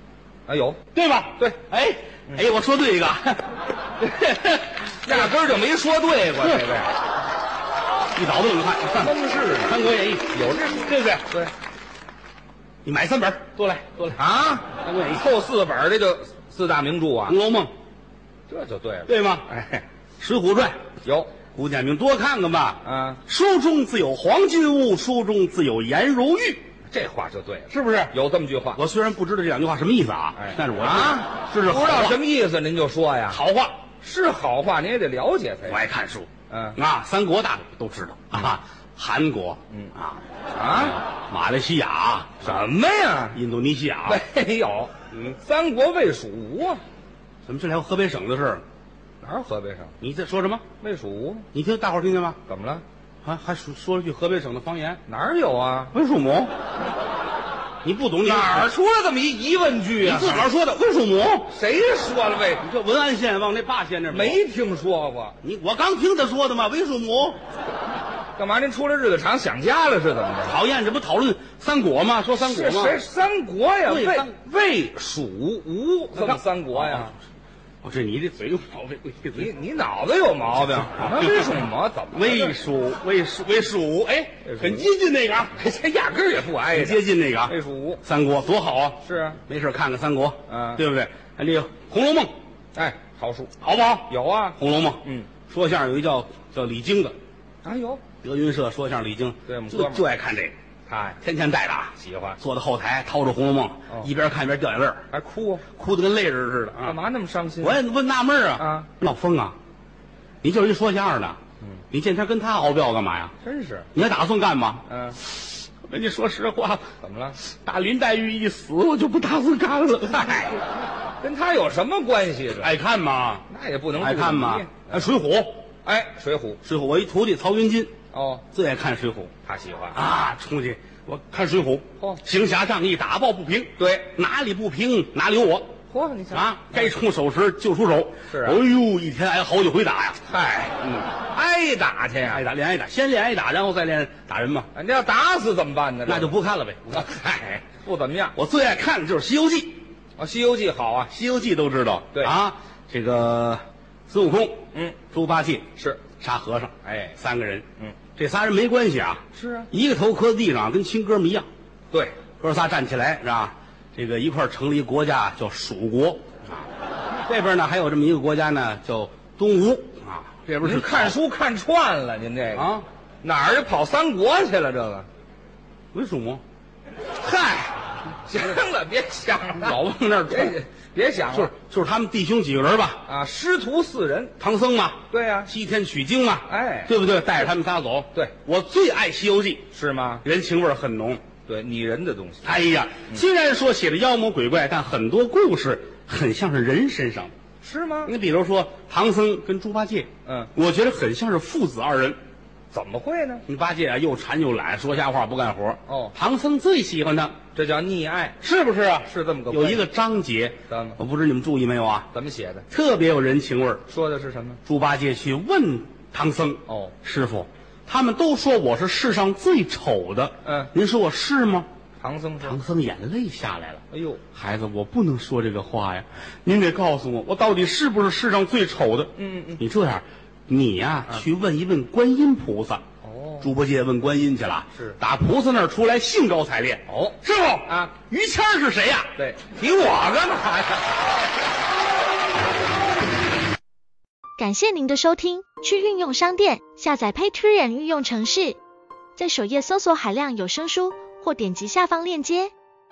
啊，有，对吧？对哎哎，我说对一个， 压根儿就没说对过，这位一早就能看《真是的三国演义》，有这书，对不对？对你买三本儿，多来多来，《啊，三国演义》《凑四本儿这就四大名著啊红，楼梦》，这就对了。对吗？哎， 《水浒传》，有古典名多看看吧。啊，书中自有黄金屋，书中自有颜如玉，这话就对了，是不是？有这么句话，我虽然不知道这两句话什么意思啊，哎但是我啊知道这是不知好道话什么意思，您就说呀。好话。是好话，您也得了解才我爱看书，哎嗯啊，三国大都知道啊，韩国，嗯啊，啊。马来西亚、什么呀？印度尼西亚，没有，嗯三国魏蜀吴啊，怎么这还有河北省的事儿？哪有河北省你在说什么？魏蜀吴？你听大伙儿听见吗？怎么了？还还说说了句河北省的方言，哪儿有啊？温树母，你不懂你哪儿出来这么一疑问句你啊？自个儿说的温树母。谁说了魏？你这文安县往那霸县那儿跑没听说过，你，我刚听他说的嘛，魏树母干嘛？您出来日子长想家了是怎么着？讨厌，这不讨论三国吗？说三国是吗？谁？三国呀？对魏三魏蜀吴怎么三国呀？哦，这你这嘴有毛病，你这你嘴。你脑子有毛 病？那魏蜀吴怎么了？魏蜀魏蜀魏蜀，哎魏，蜀很接近那个啊，这压根儿也不挨很着接。近那个啊。魏蜀吴三国多好啊，是啊，没事看看三国，嗯对不对？还那个《红楼梦》哎，好书好不好？有啊《红楼梦》，嗯，说相声有一叫叫李菁的，啊有，德云社说相声李菁，对我们哥就们儿就爱看这个，他呀天天带着啊，喜欢，坐在后台掏着《红楼梦哦》，一边看一边掉眼泪儿。还哭啊。哭得跟泪人似的干啊！嘛那么伤心？我也问纳闷儿啊，啊老风啊，你就是一说相声的，嗯你见天跟他熬不要干嘛呀？真是，你还打算干嘛？嗯、人家说实话，怎么了？打林黛玉一死，我就不打算干了。嗨，跟他有什么关系？这爱看吗？那也不能爱看嘛吗？？哎，《水浒》，《哎，水浒水浒》，我一徒弟曹云金哦，最爱看《水浒》他喜欢。啊，出去我看《水浒》哦行侠仗义，打抱不平，对，哪里不平哪里有我。嚯，你瞧，啊，该出手时就出手。是啊哎呦，一天挨了好几回打呀。嗨，嗯，挨打去呀、挨打练挨打，先练挨打，然后再练打人嘛，啊！你要打死怎么办呢？那 就不看了呗。哎这个嗨，不怎么样。我最爱看的就是《西游记》，哦，《西游记》好啊，《西游记》都知道，对啊，这个孙悟空、嗯，猪八戒、是，沙和尚，哎，三个人，嗯，这仨人没关系啊，是啊，一个头磕地上，跟亲哥们一样，对，哥仨站起来是吧？这个一块儿成立国家叫蜀国啊，这边呢还有这么一个国家呢叫东吴啊，这边是您看书看串了，您这个啊，哪儿就跑三国去了？这个，为什么？嗨，行了，别想了，老往那儿别转，别想了，就是就是他们弟兄几个人吧，啊，师徒四人，唐僧嘛，对啊呀、西天取经嘛，哎对不对？带着他们仨走。对，我最爱《西游记是吗》，？人情味儿很浓。对，拟人的东西，哎呀，嗯虽然说写的妖魔鬼怪，但很多故事很像是人身上的。是吗？你比如说唐僧跟猪八戒，嗯，我觉得很像是父子二人。怎么会呢？你八戒啊，又馋又懒，说瞎话不干活。哦唐僧最喜欢他，这叫溺爱，是不是啊？是这么个有一个章节怎么，我不知你们注意没有啊？怎么写的？特别有人情味儿。说的是什么？猪八戒去问唐僧哦，师傅，他们都说我是世上最丑的，嗯您说我是吗？唐僧说唐僧眼泪下来了。：“哎呦，孩子，我不能说这个话呀！您得告诉我，我到底是不是世上最丑的？嗯嗯你这样，你呀、去问一问观音菩萨。哦猪八戒问观音去了，是打菩萨那儿出来，兴高采烈。哦师傅啊，于谦儿是谁呀、对，提我干嘛呀？感谢您的收听，去应用商店下载 Patreon 应用城市，在首页搜索海量有声书，或点击下方链接